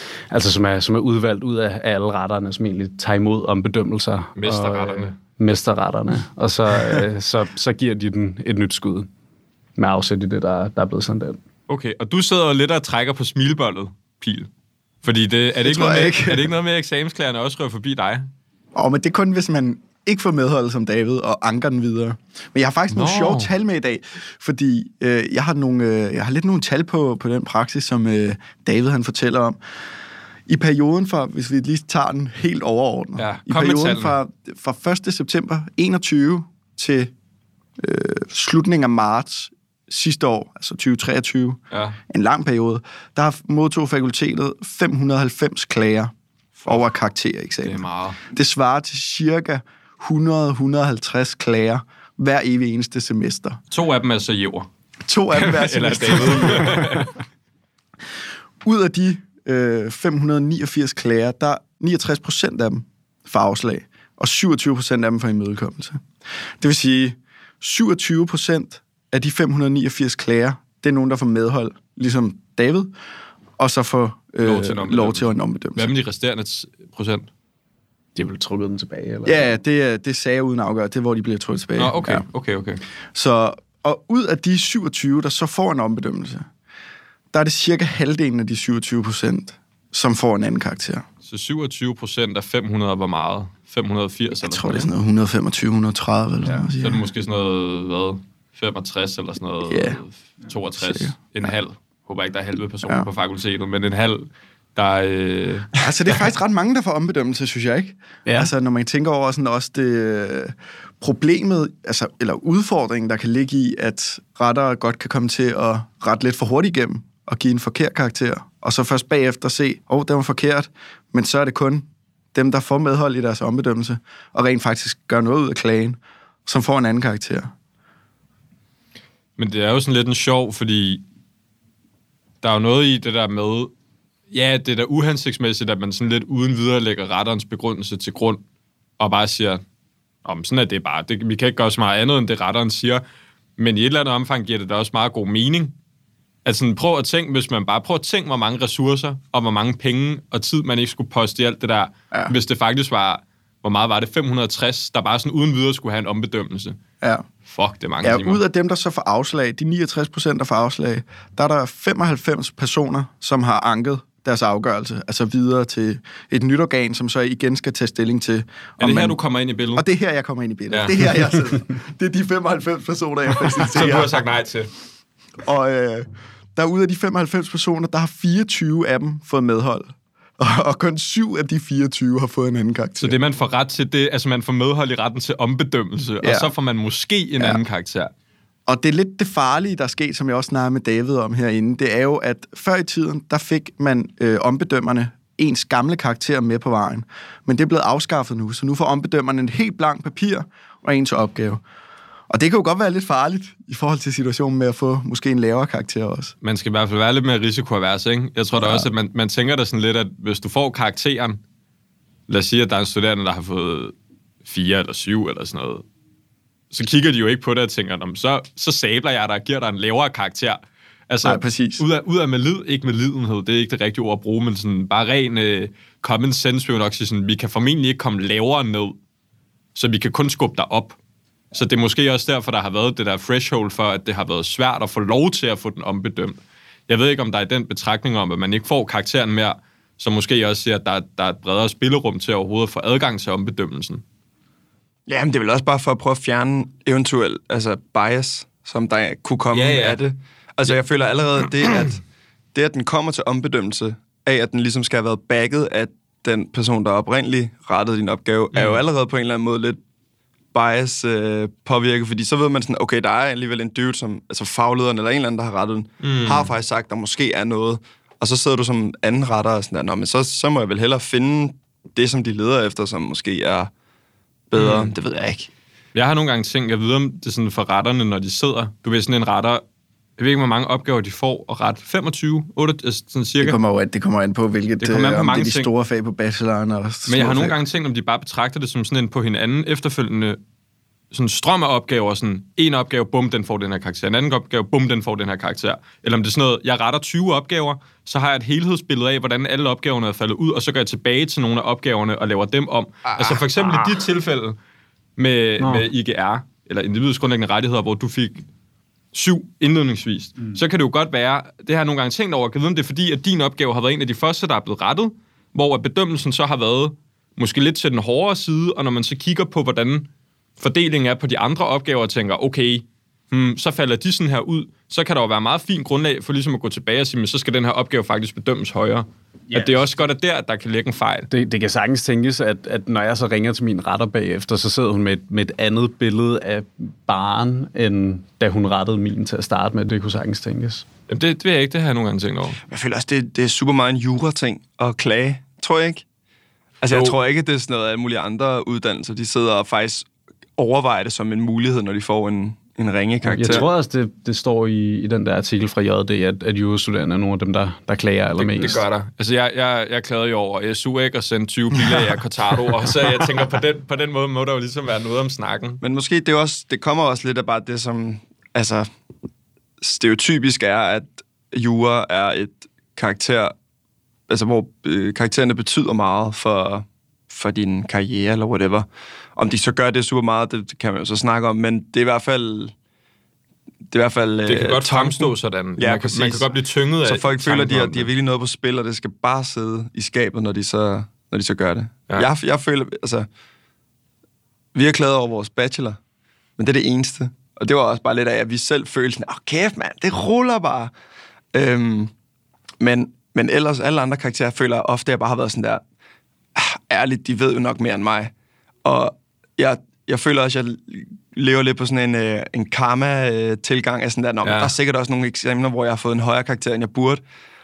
altså som er, som er udvalgt ud af alle retterne, som egentlig tager imod ombedømmelser. Mesterretterne. Og, øh, mesterretterne. Og så, øh, så, så giver de den et nyt skud med afsæt i det, der, der er blevet sendt ind. Okay, og du sidder lidt og trækker på smilbollet, Pil. Fordi det, er, det, det ikke noget med, ikke. er det ikke noget med, at eksamensklærerne også rører forbi dig? Åh, oh, men det er kun, hvis man ikke får medhold som David og anker den videre. Men jeg har faktisk Nå. nogle sjove tal med i dag, fordi øh, jeg, har nogle, øh, jeg har lidt nogle tal på, på den praksis, som øh, David han fortæller om. I perioden fra, hvis vi lige tager den helt overordnet, ja, i perioden fra, fra 1. september 21 til øh, slutningen af marts sidste år, altså 2023, ja. en lang periode, der modtog fakultetet 590 klager over karaktereksamen. Det er meget. Det svarer til cirka 100-150 klager hver evig eneste semester. To af dem er så jæver. To af dem hver semester. Ud af de øh, 589 klager, der er 69 procent af dem for afslag, og 27 procent af dem for imødekommelse. Det vil sige, 27 procent af de 589 klager, det er nogen, der får medhold, ligesom David, og så får øh, lov, til en lov til en ombedømmelse. Hvad med de resterende procent? De er vel trukket den tilbage? Eller? Ja, det, det sagde jeg uden afgør. Det er, hvor de bliver trukket tilbage. Nå, okay, ja. okay, okay. Så, og ud af de 27, der så får en ombedømmelse, der er det cirka halvdelen af de 27 procent, som får en anden karakter. Så 27 procent af 500 var meget? 580 jeg eller tror, det er sådan noget 125, 130 eller ja. sådan noget. Så er det måske sådan noget, hvad, 65 eller sådan noget, yeah. 62, Sikker. en halv. Håber ikke, der er halve personer ja. på fakultetet, men en halv, der øh... Altså, det er faktisk ret mange, der får ombedømmelse, synes jeg ikke. Ja. Altså, når man tænker over sådan også det øh, problemet, altså, eller udfordringen, der kan ligge i, at retter godt kan komme til at rette lidt for hurtigt igennem og give en forkert karakter, og så først bagefter se, åh, oh, det var forkert, men så er det kun dem, der får medhold i deres ombedømmelse, og rent faktisk gør noget ud af klagen, som får en anden karakter. Men det er jo sådan lidt en sjov, fordi der er jo noget i det der med, ja, det er da uhensigtsmæssigt, at man sådan lidt uden videre lægger retterens begrundelse til grund, og bare siger, om sådan er det bare. Det, vi kan ikke gøre så meget andet, end det retteren siger. Men i et eller andet omfang giver det da også meget god mening. Altså sådan, prøv at tænke, hvis man bare prøver at tænke, hvor mange ressourcer og hvor mange penge og tid, man ikke skulle poste i alt det der, ja. hvis det faktisk var, hvor meget var det, 560, der bare sådan uden videre skulle have en ombedømmelse. Ja. Fuck, det er mange Ja, timer. ud af dem, der så får afslag, de 69 procent, der får afslag, der er der 95 personer, som har anket deres afgørelse, altså videre til et nyt organ, som så igen skal tage stilling til, er det her, du kommer ind i billedet? Og det er her, jeg kommer ind i billedet. Ja. Det er her, jeg sidder. Det er de 95 personer, jeg Som du har præsenterer. sagt nej til. Og øh, der er ud af de 95 personer, der har 24 af dem fået medhold. Og, og kun syv af de 24 har fået en anden karakter. Så det, man får ret til, det altså man får medhold i retten til ombedømmelse, ja. og så får man måske en ja. anden karakter. Og det er lidt det farlige, der er sket, som jeg også snakkede med David om herinde, det er jo, at før i tiden, der fik man øh, ombedømmerne ens gamle karakter med på vejen. Men det er blevet afskaffet nu, så nu får ombedømmerne en helt blank papir og ens opgave. Og det kan jo godt være lidt farligt i forhold til situationen med at få måske en lavere karakter også. Man skal i hvert fald være lidt mere risikoavers, ikke? Jeg tror da ja. også, at man, man tænker da sådan lidt, at hvis du får karakteren, lad os sige, at der er en studerende, der har fået fire eller syv eller sådan noget, så kigger de jo ikke på det og tænker, "Nå, men så, så sabler jeg dig og giver dig en lavere karakter. Altså, Nej, præcis. Ud af, ud af med lid, ikke med lidenhed, det er ikke det rigtige ord at bruge, men sådan bare ren uh, common sense vil nok sige sådan, vi kan formentlig ikke komme lavere ned, så vi kan kun skubbe dig op. Så det er måske også derfor, der har været det der threshold for, at det har været svært at få lov til at få den ombedømt. Jeg ved ikke, om der er den betragtning om, at man ikke får karakteren mere, så måske også siger, at der, der er et bredere spillerum til overhovedet at få adgang til ombedømmelsen. Jamen, det er vel også bare for at prøve at fjerne eventuel altså bias, som der kunne komme Ja, ja. af det. Altså, jeg føler allerede, det at, det, at den kommer til ombedømmelse, af at den ligesom skal have været backet af den person, der oprindeligt rettede din opgave, mm. er jo allerede på en eller anden måde lidt bias øh, påvirket, fordi så ved man sådan, okay, der er alligevel en dude, som, altså faglederen eller en eller anden, der har rettet den, mm. har faktisk sagt, der måske er noget, og så sidder du som anden retter og sådan der, Nå, men så, så må jeg vel hellere finde det, som de leder efter, som måske er bedre. Mm. Det ved jeg ikke. Jeg har nogle gange tænkt, jeg ved om det er sådan for retterne, når de sidder. Du ved, sådan en retter, jeg ved ikke, hvor mange opgaver de får at rette. 25? 8, altså sådan cirka? Det kommer jo det kommer an på, hvilket Det kommer an på øh, mange det er de ting. store fag på bacheloren. Og Men jeg har nogle fag. gange tænkt, om de bare betragter det som sådan en på hinanden efterfølgende sådan strøm af opgaver, sådan en opgave, bum, den får den her karakter, en anden opgave, bum, den får den her karakter. Eller om det er sådan noget, jeg retter 20 opgaver, så har jeg et helhedsbillede af, hvordan alle opgaverne er faldet ud, og så går jeg tilbage til nogle af opgaverne og laver dem om. Ah, altså for eksempel i dit tilfælde med, med IGR, eller individets grundlæggende rettigheder, hvor du fik syv indledningsvis, mm. så kan det jo godt være, det har jeg nogle gange tænkt over, kan vide, om det er fordi, at din opgave har været en af de første, der er blevet rettet, hvor at bedømmelsen så har været måske lidt til den hårdere side, og når man så kigger på, hvordan fordelingen er på de andre opgaver, og tænker, okay, hmm, så falder de sådan her ud, så kan der jo være meget fint grundlag for ligesom at gå tilbage og sige, men så skal den her opgave faktisk bedømmes højere. Ja. At det er også godt, at der, at der kan ligge en fejl. Det, det kan sagtens tænkes, at, at når jeg så ringer til min retter bagefter, så sidder hun med et, med et andet billede af barn, end da hun rettede min til at starte med. Det kunne sagtens tænkes. Jamen, det, det ved jeg ikke, det har jeg nogle gange tænkt over. Jeg føler også, det, det er super meget en jura-ting at klage. Tror jeg ikke? Altså, jeg Jo. tror ikke, det er sådan noget, alle mulige andre uddannelser, de sidder og faktisk overvejer det som en mulighed, når de får en, en ringe karakter. Jeg tror også, det, det står i, i den der artikel fra JD, at, at jurastuderende er nogle af dem, der, der klager Det, allermest. det gør der. Altså, jeg, jeg, jeg klagede jo over SU, ikke? Og sendte 20 biler af Cortado, og så jeg tænker, på den, på den måde må der jo ligesom være noget om snakken. Men måske det, er også, det kommer også lidt af bare det, som altså, stereotypisk er, at jura er et karakter, altså hvor øh, karaktererne betyder meget for, for din karriere eller whatever. Om de så gør det super meget, det kan man jo så snakke om, men det er i hvert fald... Det er i hvert fald... Det kan øh, godt tanken. fremstå sådan. Ja, man, kan, man kan godt blive tynget af Så folk føler, tanken de har, de har virkelig noget på spil, og det skal bare sidde i skabet, når de så, når de så gør det. Ja. Jeg, jeg føler, altså... Vi har klaget over vores bachelor, men det er det eneste. Og det var også bare lidt af, at vi selv følte sådan, åh kæft mand, det ruller bare. Øhm, men, men ellers, alle andre karakterer føler ofte, at jeg bare har været sådan der, ah, ærligt, de ved jo nok mere end mig. Og jeg, jeg føler også, at jeg lever lidt på sådan en, øh, en karma-tilgang af sådan der, Nå. Ja. der er sikkert også nogle eksamener, hvor jeg har fået en højere karakter, end jeg burde.